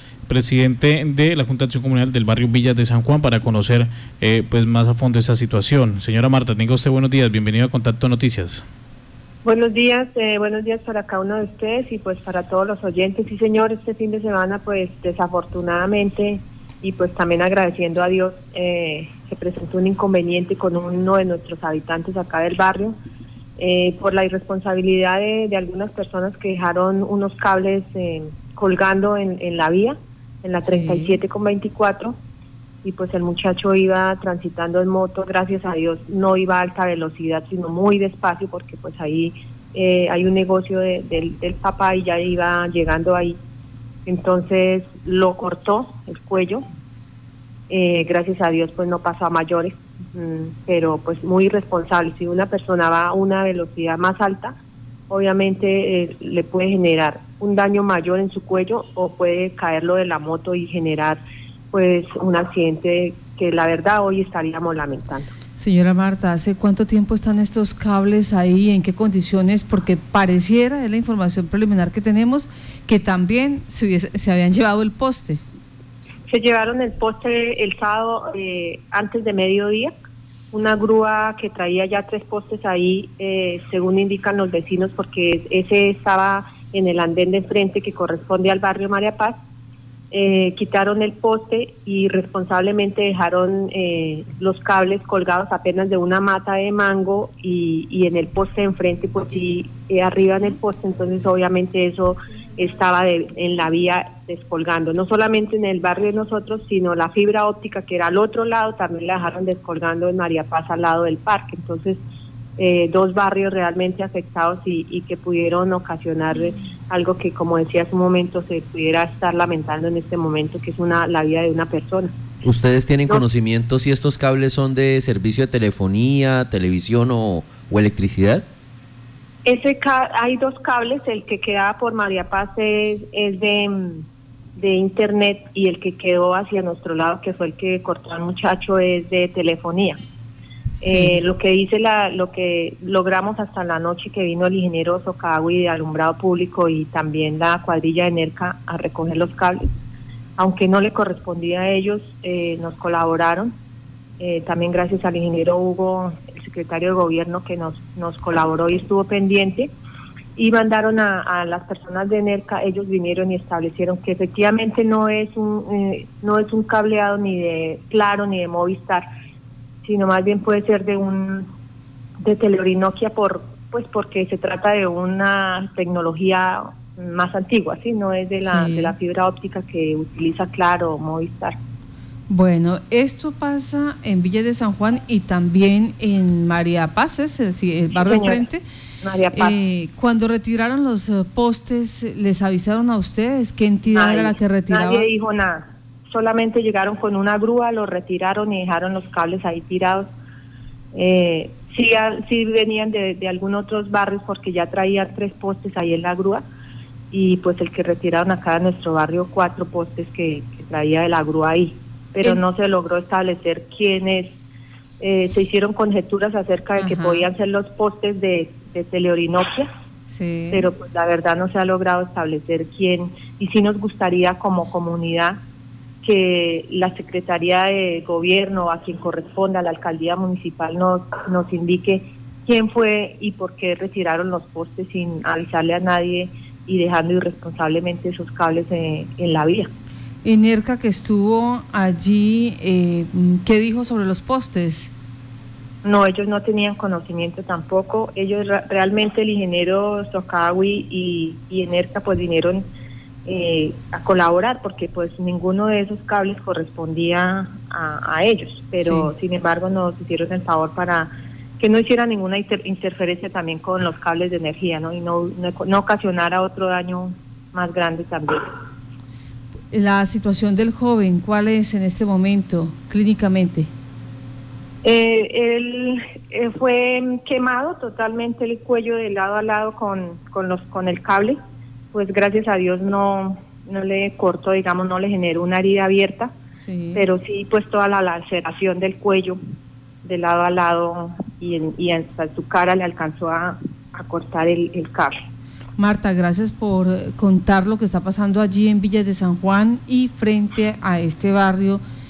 presidente de la Junta de Acción Comunal del barrio Villas de San Juan, para conocer eh, pues más a fondo esa situación. Señora Marta, tenga usted buenos días, bienvenido a Contacto Noticias. Buenos días, eh, buenos días para cada uno de ustedes y pues para todos los oyentes. Sí, señor, este fin de semana pues desafortunadamente y pues también agradeciendo a Dios eh, se presentó un inconveniente con uno de nuestros habitantes acá del barrio eh, por la irresponsabilidad de, algunas personas que dejaron unos cables eh, colgando en, la vía, en la 37 con 24 y pues el muchacho iba transitando en moto, gracias a Dios no iba a alta velocidad, sino muy despacio porque pues ahí eh, hay un negocio del, del papá y ya iba llegando ahí. Entonces lo cortó el cuello, eh, gracias a Dios pues no pasó a mayores, pero pues muy irresponsable. Si una persona va a una velocidad más alta, obviamente eh, le puede generar un daño mayor en su cuello o puede caerlo de la moto y generar pues un accidente que la verdad hoy estaríamos lamentando. Señora Marta, ¿hace cuánto tiempo están estos cables ahí? ¿En qué condiciones? Porque pareciera, es la información preliminar que tenemos, que también se, se habían llevado el poste. Se llevaron el poste el sábado eh, antes de mediodía, una grúa que traía ya tres postes ahí, eh, según indican los vecinos, porque ese estaba en el andén de frente que corresponde al barrio María Paz eh, quitaron el poste y responsablemente dejaron eh, los cables colgados apenas de una mata de mango y, en el poste enfrente, pues sí, eh, arriba en el poste, entonces obviamente eso estaba en la vía descolgando, no solamente en el barrio de nosotros, sino la fibra óptica que era al otro lado, también la dejaron descolgando en María Paz al lado del parque, entonces eh, dos barrios realmente afectados y, que pudieron ocasionar algo que, como decía hace un momento, se pudiera estar lamentando en este momento, que es una la vida de una persona. ¿Ustedes tienen conocimiento si estos cables son de servicio de telefonía, televisión o, electricidad? Ese hay dos cables, el que quedaba por María Paz es, de, de internet y el que quedó hacia nuestro lado, que fue el que cortó al muchacho, es de telefonía. Eh, lo que dice la, lo que logramos hasta la noche que vino el ingeniero Socagui de alumbrado público y también la cuadrilla de NERCA a recoger los cables, aunque no le correspondía a ellos, eh, nos colaboraron. Eh, también gracias al ingeniero Hugo, secretario de gobierno que nos, nos colaboró y estuvo pendiente y mandaron a, las personas de NERCA, ellos vinieron y establecieron que efectivamente no es un no es un cableado ni de Claro ni de Movistar, sino más bien puede ser de un de Teleorinoquia por pues porque se trata de una tecnología más antigua, ¿sí? no es de la, de la fibra óptica que utiliza Claro o Movistar. Bueno, esto pasa en Villa de San Juan y también en María Paz, es el, barrio frente. María Paz. Eh, cuando retiraron los eh, postes, ¿les avisaron a ustedes qué entidad era la que retiraba? Nadie dijo nada solamente llegaron con una grúa, lo retiraron y dejaron los cables ahí tirados. Eh, sí, sí venían de, de algunos otros barrios porque ya traían tres postes ahí en la grúa y pues el que retiraron acá en nuestro barrio cuatro postes que, traía de la grúa ahí, pero no se logró establecer quiénes, eh, se hicieron conjeturas acerca de que podían ser los postes de, de Teleorinoquia, pero pues la verdad no se ha logrado establecer quién. Y sí nos gustaría como comunidad que la Secretaría de Gobierno, a quien corresponda, la Alcaldía Municipal, nos, nos indique quién fue y por qué retiraron los postes sin avisarle a nadie y dejando irresponsablemente esos cables en, la vía. Enerca que estuvo allí, eh, ¿qué dijo sobre los postes? No, ellos no tenían conocimiento tampoco. Ellos realmente el ingeniero Socawi y, y Enerca pues vinieron eh, a colaborar porque pues ninguno de esos cables correspondía a, ellos, pero sin embargo nos hicieron el favor para que no hiciera ninguna interferencia también con los cables de energía ¿no? y no, no, ocasionara otro daño más grande también. La situación del joven, ¿cuál es en este momento clínicamente? Eh, él eh, fue quemado totalmente el cuello de lado a lado con, con, los, con el cable pues gracias a Dios no, no le cortó, digamos, no le generó una herida abierta, pero sí pues toda la laceración del cuello de lado a lado y, en, y hasta su cara le alcanzó a, cortar el, el cable. Marta, gracias por contar lo que está pasando allí en Villa de San Juan y frente a este barrio